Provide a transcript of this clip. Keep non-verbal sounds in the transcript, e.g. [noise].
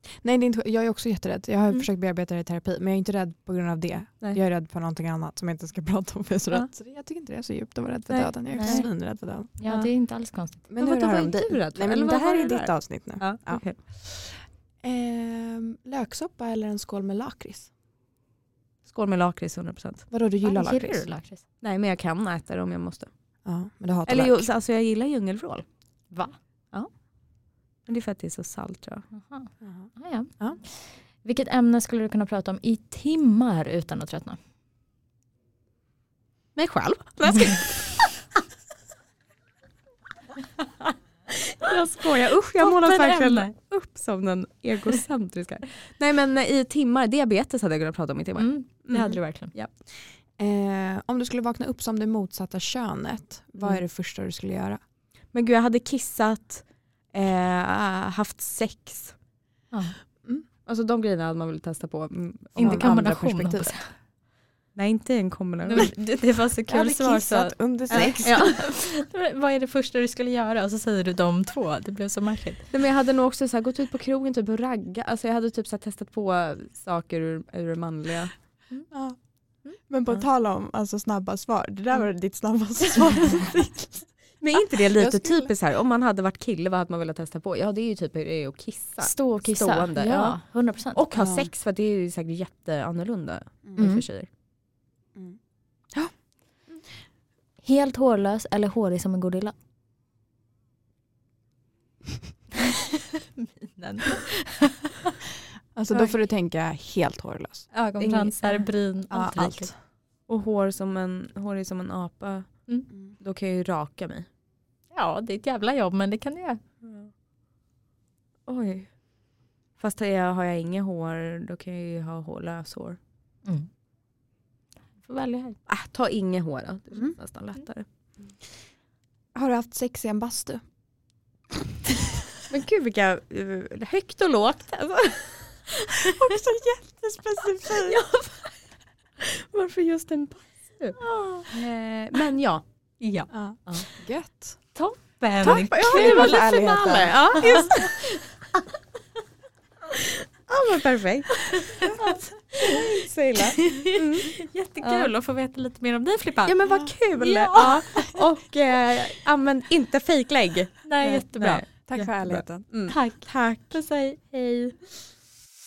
Nej, det är inte, jag är också jätterädd. Jag har Mm. försökt bearbeta det i terapi men jag är inte rädd på grund av det. Nej. Jag är rädd för någonting annat som jag inte ska [laughs] prata om. För jag, är så Ja. rädd. Så det- jag tycker inte det är så djupt att vara rädd för Nej. döden. Jag är Nej. svinrädd för döden. Ja, det är inte alls konstigt. Men vadå, vad är du rädd för? Eller Nej, men det vad var här är det ditt där? avsnitt nu. Ja, Ja. okej. Ehm, löksoppa eller en skål med lakrits? Skål med lakrits 100%. Vadå, du gillar Ja, lakrits? du lakrits? Nej men jag kan äta det om jag måste. Ja, men du hatar Eller lök. jo, alltså jag gillar djungelvrål. Va? Men det är för att det är så salt tror jag. Jaha. Jaha. Ah, ja. Ja. Vilket ämne skulle du kunna prata om i timmar utan att tröttna? Mig själv. Nej, jag skojar. [laughs] Jag skojar, usch jag målas verkligen Toppenämne. upp som den egocentriska. [laughs] Nej men eh, i timmar, diabetes hade jag kunnat prata om i timmar. Mm, det Mm. hade du verkligen. Eh, om du skulle vakna upp som det motsatta könet, vad Mm. är det första du skulle göra? Men gud jag hade kissat, eh, haft sex. Ja. Mm. Alltså de grejerna hade man velat testa på. mm, från Inte andra kombination perspektiv. hoppas jag. Nej inte en kombination. Nej, men Det, det var så Jag hade kul svar. Så. kissat under Ja. sex. Ja. [laughs] Vad är det första du skulle göra? Och så säger du de två. Det blev så märkligt. Nej, men jag hade nog också så här, gått ut på krogen typ, och ragga. Alltså, jag hade typ så här, testat på saker ur, ur det manliga. [laughs] Ja. Mm. Men på Ja. tal om alltså, snabba svar, det där var ditt [laughs] snabbaste svar. Men är [laughs] inte det Jag lite skulle- typiskt här, om man hade varit kille vad hade man velat testa på? Ja det är ju typ det är att kissa. Stå och kissa. Stående, ja. ja, 100 procent. Och ha Ja. sex för det är ju säkert jätteannorlunda i och Mm. för sig. Mm. Helt hårlös eller hårig som en gorilla? Minen. Alltså då får du tänka helt hårlös. Ögonfransar, bryn, Ja, allt. allt. lika. Och hår, som en, hår är som en apa, Mm. Mm. då kan jag ju raka mig. Ja, det är ett jävla jobb men det kan du göra. Oj. Fast har jag, har jag inget hår då kan jag ju ha hårlös hår. Mm. Får välja här. Ah, ta inget hår då, det känns Mm. nästan lättare. Har du haft sex i en [laughs] bastu? Men gud vilka, eh, högt och lågt. alltså. [laughs] Också jättespecifikt. Varför just en bastu? Eh, men ja. Ja. Ja. Ja. Gött. Ben, Tack, ja, det var för ärligheten. Ja, just [laughs] det. Ja men [laughs] perfekt. Så illa. Mm. Jättekul att få veta lite mer om dig Filippa. Ja men vad kul. Ja. Ja, Och eh, använd inte fejklägg. Eh, Nej, jättebra. Nej. Tack för Jättebra. ärligheten. Mm. Tack. Tack. Puss hej.